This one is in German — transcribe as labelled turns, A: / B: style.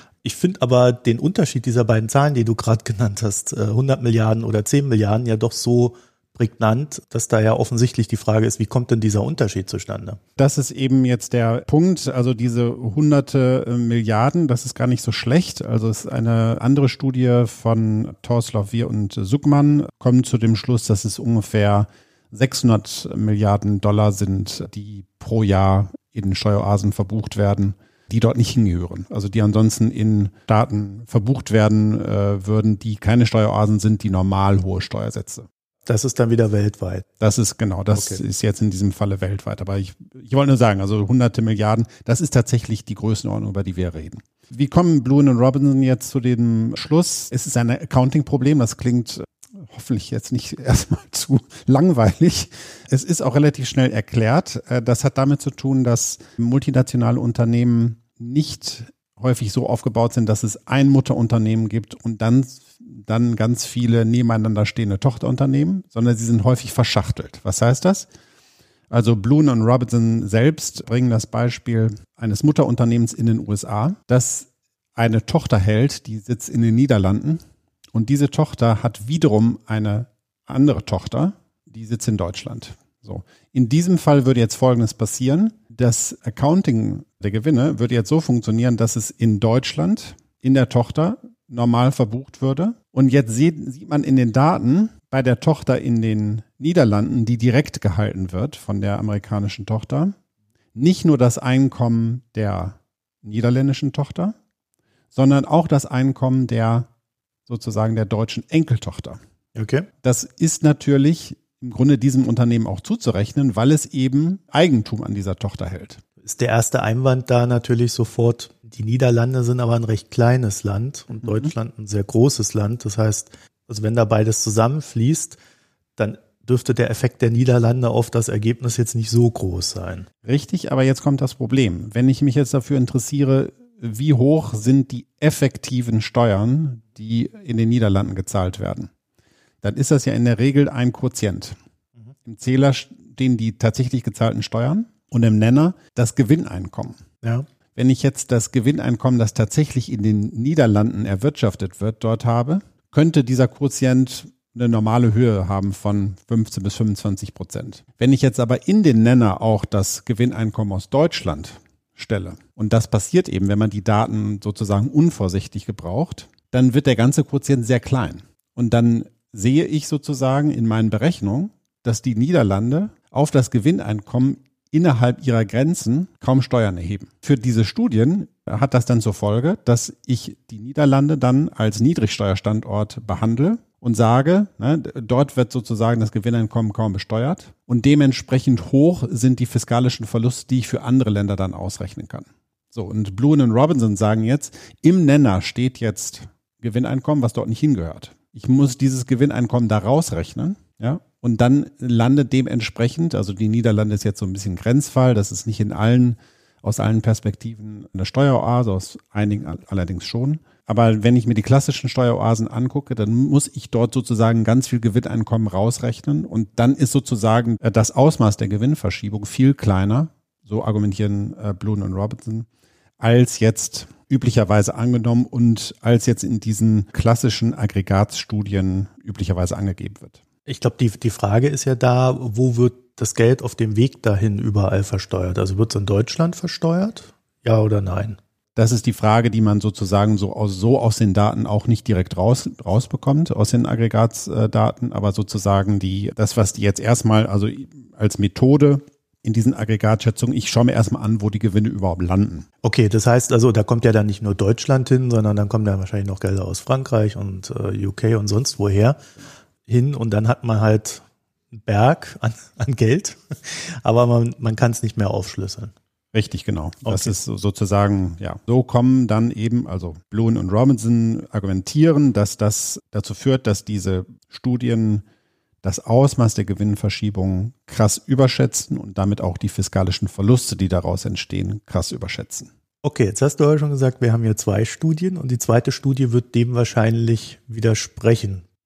A: Ich finde aber den Unterschied dieser beiden Zahlen, die du gerade genannt hast, 100 äh, Milliarden oder 10 Milliarden, ja doch so prägnant, dass da ja offensichtlich die Frage ist, wie kommt denn dieser Unterschied zustande?
B: Das ist eben jetzt der Punkt. Also diese hunderte äh, Milliarden, das ist gar nicht so schlecht. Also es ist eine andere Studie von Torslav Wir und Suckmann, kommen zu dem Schluss, dass es ungefähr 600 Milliarden Dollar sind, die pro Jahr in Steueroasen verbucht werden, die dort nicht hingehören. Also die ansonsten in Staaten verbucht werden äh, würden, die keine Steueroasen sind, die normal hohe Steuersätze.
A: Das ist dann wieder weltweit.
B: Das ist genau, das okay. ist jetzt in diesem Falle weltweit. Aber ich, ich wollte nur sagen, also hunderte Milliarden, das ist tatsächlich die Größenordnung, über die wir reden. Wie kommen Bluen und Robinson jetzt zu dem Schluss? Es ist ein Accounting-Problem, das klingt hoffentlich jetzt nicht erstmal zu langweilig. Es ist auch relativ schnell erklärt. Äh, das hat damit zu tun, dass multinationale Unternehmen nicht häufig so aufgebaut sind, dass es ein Mutterunternehmen gibt und dann, dann ganz viele nebeneinander stehende Tochterunternehmen, sondern sie sind häufig verschachtelt. Was heißt das? Also Bloom und Robinson selbst bringen das Beispiel eines Mutterunternehmens in den USA, das eine Tochter hält, die sitzt in den Niederlanden und diese Tochter hat wiederum eine andere Tochter, die sitzt in Deutschland. So. In diesem Fall würde jetzt Folgendes passieren. Das Accounting der Gewinne würde jetzt so funktionieren, dass es in Deutschland in der Tochter normal verbucht würde. Und jetzt sieht, sieht man in den Daten bei der Tochter in den Niederlanden, die direkt gehalten wird von der amerikanischen Tochter, nicht nur das Einkommen der niederländischen Tochter, sondern auch das Einkommen der sozusagen der deutschen Enkeltochter.
A: Okay.
B: Das ist natürlich im Grunde diesem Unternehmen auch zuzurechnen, weil es eben Eigentum an dieser Tochter hält.
A: Ist der erste Einwand da natürlich sofort, die Niederlande sind aber ein recht kleines Land und mhm. Deutschland ein sehr großes Land. Das heißt, also wenn da beides zusammenfließt, dann dürfte der Effekt der Niederlande auf das Ergebnis jetzt nicht so groß sein.
B: Richtig, aber jetzt kommt das Problem. Wenn ich mich jetzt dafür interessiere, wie hoch sind die effektiven Steuern, die in den Niederlanden gezahlt werden, dann ist das ja in der Regel ein Quotient. Mhm. Im Zähler stehen die tatsächlich gezahlten Steuern und im Nenner das Gewinneinkommen.
A: Ja.
B: Wenn ich jetzt das Gewinneinkommen, das tatsächlich in den Niederlanden erwirtschaftet wird, dort habe, könnte dieser Quotient eine normale Höhe haben von 15 bis 25 Prozent. Wenn ich jetzt aber in den Nenner auch das Gewinneinkommen aus Deutschland stelle, und das passiert eben, wenn man die Daten sozusagen unvorsichtig gebraucht, dann wird der ganze Quotient sehr klein. Und dann sehe ich sozusagen in meinen Berechnungen, dass die Niederlande auf das Gewinneinkommen innerhalb ihrer Grenzen kaum Steuern erheben. Für diese Studien hat das dann zur Folge, dass ich die Niederlande dann als Niedrigsteuerstandort behandle und sage, ne, dort wird sozusagen das Gewinneinkommen kaum besteuert und dementsprechend hoch sind die fiskalischen Verluste, die ich für andere Länder dann ausrechnen kann. So, und Bluen und Robinson sagen jetzt, im Nenner steht jetzt Gewinneinkommen, was dort nicht hingehört. Ich muss dieses Gewinneinkommen da rausrechnen, ja, und dann landet dementsprechend, also die Niederlande ist jetzt so ein bisschen Grenzfall, das ist nicht in allen, aus allen Perspektiven eine Steueroase, aus einigen allerdings schon. Aber wenn ich mir die klassischen Steueroasen angucke, dann muss ich dort sozusagen ganz viel Gewinneinkommen rausrechnen und dann ist sozusagen äh, das Ausmaß der Gewinnverschiebung viel kleiner, so argumentieren äh, Bluen und Robertson, als jetzt üblicherweise angenommen und als jetzt in diesen klassischen Aggregatstudien üblicherweise angegeben wird.
A: Ich glaube, die, die Frage ist ja da, wo wird das Geld auf dem Weg dahin überall versteuert? Also wird es in Deutschland versteuert? Ja oder nein?
B: Das ist die Frage, die man sozusagen so aus, so aus den Daten auch nicht direkt raus, rausbekommt, aus den Aggregatsdaten, aber sozusagen die, das, was die jetzt erstmal, also als Methode in diesen Aggregatschätzungen, ich schaue mir erstmal an, wo die Gewinne überhaupt landen.
A: Okay, das heißt also, da kommt ja dann nicht nur Deutschland hin, sondern dann kommen ja wahrscheinlich noch Gelder aus Frankreich und äh, UK und sonst woher hin und dann hat man halt einen Berg an, an Geld, aber man, man kann es nicht mehr aufschlüsseln.
B: Richtig, genau. Okay. Das ist sozusagen, ja, so kommen dann eben, also Bloom und Robinson argumentieren, dass das dazu führt, dass diese Studien das Ausmaß der Gewinnverschiebung krass überschätzen und damit auch die fiskalischen Verluste, die daraus entstehen, krass überschätzen.
A: Okay, jetzt hast du ja schon gesagt, wir haben hier zwei Studien und die zweite Studie wird dem wahrscheinlich widersprechen.